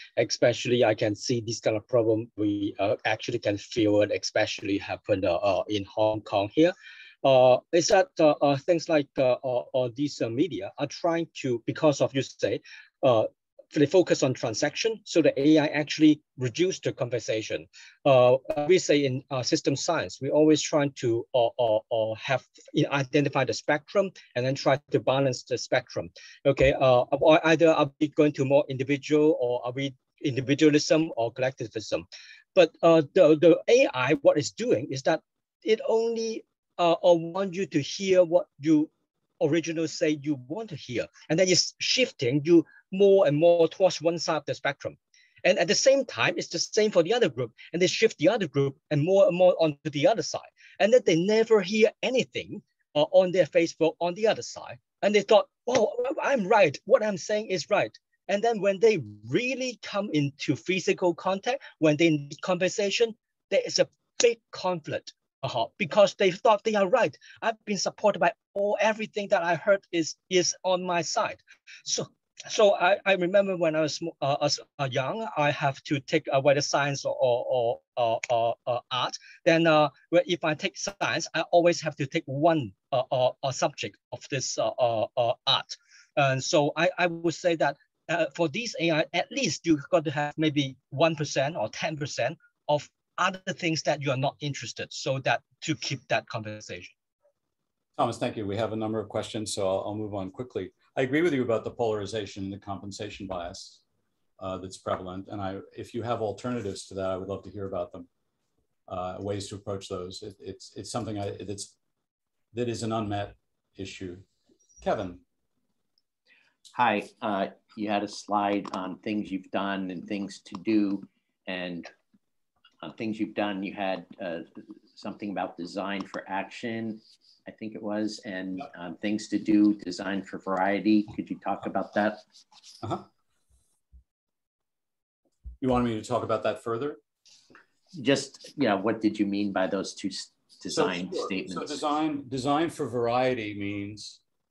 Especially, I can see this kind of problem we uh, actually can feel it, especially happen uh, uh, in Hong Kong here. Uh, is that uh, uh, things like uh, uh, these media are trying to, because of you say, they focus on transaction, so the AI actually reduce the conversation. We say in system science, we always trying to uh, uh, uh, have identify the spectrum and then try to balance the spectrum. Okay, either are we going to more individual or are we individualism or collectivism? But the, the AI, what it's doing is that it only uh, uh, want you to hear what you original say you want to hear. And then it's shifting you more and more towards one side of the spectrum. And at the same time, it's the same for the other group. And they shift the other group and more and more onto the other side. And then they never hear anything uh, on their Facebook on the other side. And they thought, oh, I'm right. What I'm saying is right. And then when they really come into physical contact, when they need conversation, there is a big conflict uh-huh, because they thought they are right. I've been supported by all everything that I heard is is on my side. So so I, I remember when I was uh, as, uh, young, I have to take uh, whether science or, or, or, or uh, art. Then uh, if I take science, I always have to take one uh, uh, subject of this uh, uh, uh, art. And so I, I would say that uh, for these AI, at least you got to have maybe 1% or 10% of other things that you are not interested so that to keep that conversation. Thomas, thank you. We have a number of questions, so I'll, I'll move on quickly. I agree with you about the polarization, the compensation bias uh, that's prevalent. And I, if you have alternatives to that, I would love to hear about them, uh, ways to approach those. It, it's, it's something I, that's, that is an unmet issue. Kevin. Hi, uh, you had a slide on things you've done and things to do. And on things you've done, you had uh, something about design for action I think it was, and um, things to do, design for variety. Could you talk about that? Uh-huh. You want me to talk about that further? Just, yeah, what did you mean by those two design so, sure. statements? So design, design for variety means,